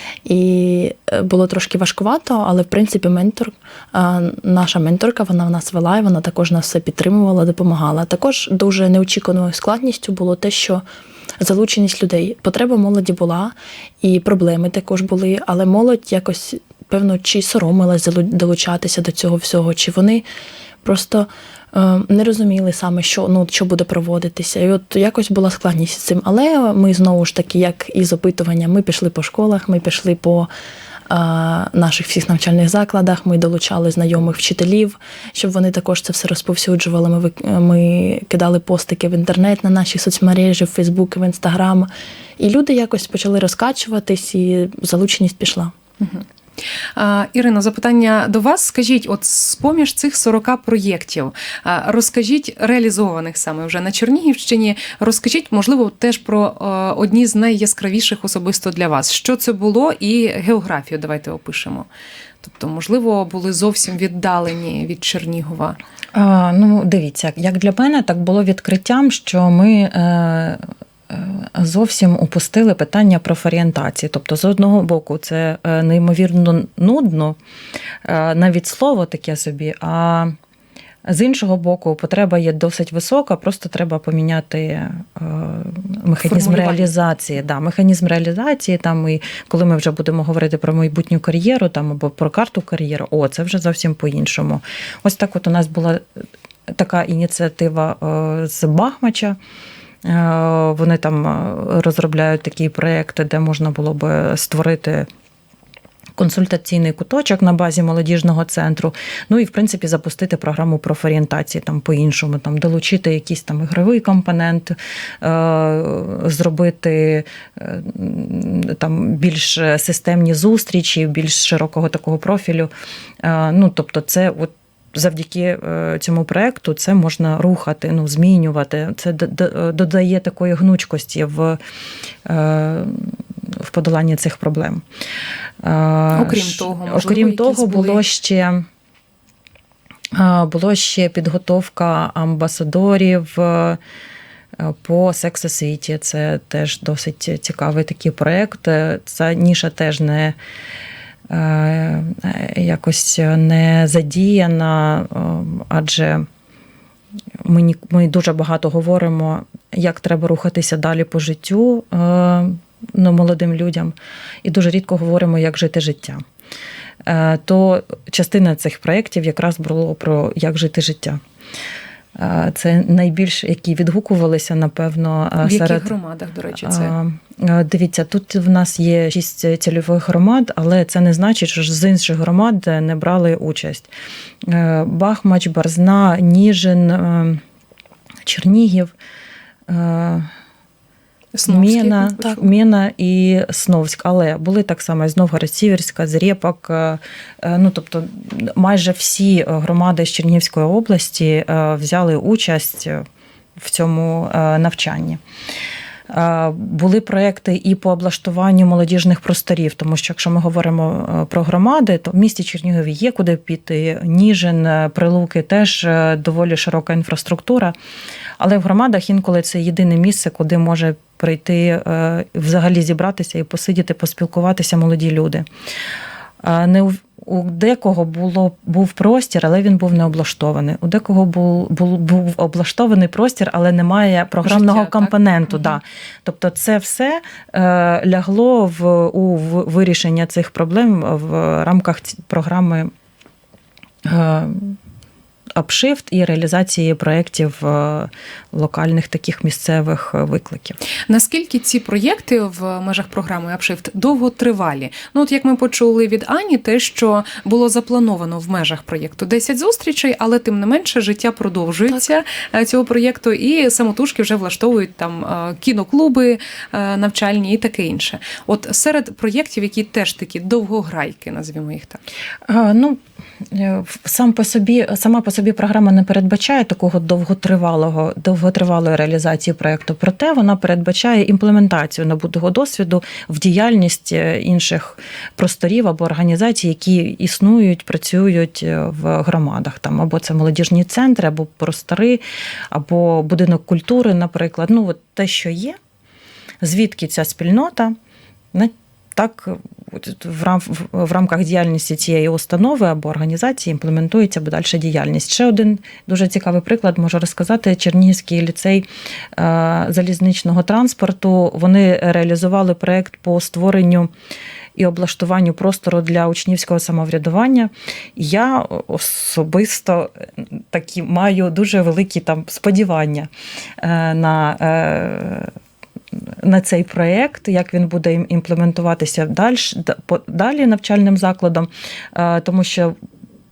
І е, було трошки важкувато, але в принципі ментор, наша менторка, вона в нас вела, і вона також нас все підтримувала, допомагала. Також дуже неочікуваною складністю було те, що залученість людей. Потреба молоді була, і проблеми також були, але молодь якось, певно, чи соромилась долучатися до цього всього, чи вони просто е, не розуміли саме, що, ну, що буде проводитися. І от якось була складність з цим. Але ми знову ж таки, як і з опитування, ми пішли по школах, ми пішли по. Е, Наших всіх навчальних закладах ми долучали знайомих вчителів, щоб вони також це все розповсюджували. Ми, ми кидали постики в інтернет на наші соцмережі, в Фейсбук, в Інстаграм. І люди якось почали розкачуватись, і залученість пішла. А, Ірино, запитання до вас. Скажіть, от з поміж цих 40 проєктів, розкажіть реалізованих саме вже на Чернігівщині. Розкажіть, можливо, теж про одні з найяскравіших особисто для вас. Що це було, і географію давайте опишемо. Тобто, можливо, були зовсім віддалені від Чернігова. А, ну, дивіться, як для мене, так було відкриттям, що ми. Е, Зовсім упустили питання профорієнтації. Тобто, з одного боку, це е, неймовірно нудно, е, навіть слово таке собі. А з іншого боку, потреба є досить висока, просто треба поміняти е, механізм реалізації. Да, механізм реалізації, там і коли ми вже будемо говорити про майбутню кар'єру там, або про карту кар'єри, о, це вже зовсім по-іншому. Ось так от у нас була така ініціатива е, з Бахмача. Е, Вони там е, розробляють такі проекти, де можна було би створити. Консультаційний куточок на базі молодіжного центру, ну і в принципі запустити програму профорієнтації там по-іншому, там долучити якийсь там ігровий компонент, е, зробити там більш системні зустрічі, більш широкого такого профілю. Ну, тобто, це от завдяки е, цьому проекту це можна рухати, ну, змінювати. Це додає такої гнучкості в, е, в подоланні цих проблем. Е, Окрім того, можливо, окрім того, були- було ще. Було ще підготовка амбасадорів по секс освіті. Це теж досить цікавий такий проєкт. Ця ніша теж не якось не задіяна, е, адже ми, ми дуже багато говоримо, як треба рухатися далі по життю е, ну, молодим людям, і дуже рідко говоримо, як жити життя. Е, То частина цих проєктів якраз було про як жити життя. Е, Це найбільш які відгукувалися, напевно, е, В яких серед громадах, до речі, це? Дивіться, тут в нас є шість цільових громад, але це не значить, що з інших громад не брали участь. Е, Бахмач, Барзна, Ніжин, е, Чернігів. Е, Сновський, Міна, так. ми. Міна і Сновськ, але були так само з Новгород-Сіверська, з Рєпак. е, е, Ну, тобто майже всі громади з Чернігівської області е, взяли участь в цьому е, навчанні. Були проекти і по облаштуванню молодіжних просторів, тому що якщо ми говоримо е, про громади, то в місті Чернігові є куди піти. Ніжин, е, Прилуки теж е, доволі широка інфраструктура. Але в громадах інколи це єдине місце, куди може прийти, взагалі зібратися і посидіти, поспілкуватися молоді люди. Не у- декого було був простір, але він був не облаштований. У декого був, був, був облаштований простір, але немає програмного Життя, компоненту. Так? Да. Тобто, це все е, лягло в, у в вирішення цих проблем в рамках програми. Е, Апшифт і реалізації проєктів е, локальних таких місцевих е, викликів. Наскільки ці проєкти в межах програми Апшифт довготривалі? Ну, от як ми почули від Ані, те, що було заплановано в межах проєкту 10 зустрічей, але тим не менше життя продовжується е, цього проєкту, і самотужки вже влаштовують там кіноклуби навчальні і таке інше. От серед проєктів, які теж такі довгограйки, назвімо їх так. А, Ну, сам по собі, сама по собі програма не передбачає такого довготривалого, довготривалої реалізації проєкту. Проте вона передбачає імплементацію набутого досвіду в діяльність е, інших просторів або організацій, які існують, працюють е, в громадах. Там або це молодіжні центри, або простори, або будинок культури, наприклад. Ну, от те, що є, звідки ця спільнота. Так, в, рам, в- рамках діяльності цієї установи або організації імплементується подальша діяльність. Ще один дуже цікавий приклад можу розказати: Чернігівський ліцей е, залізничного транспорту. Вони реалізували проект по створенню. І облаштуванню простору для учнівського самоврядування. Я особисто такі маю дуже великі там сподівання е, на е, на цей проєкт, як він буде імплементуватися далі, далі навчальним закладом, Е, тому що.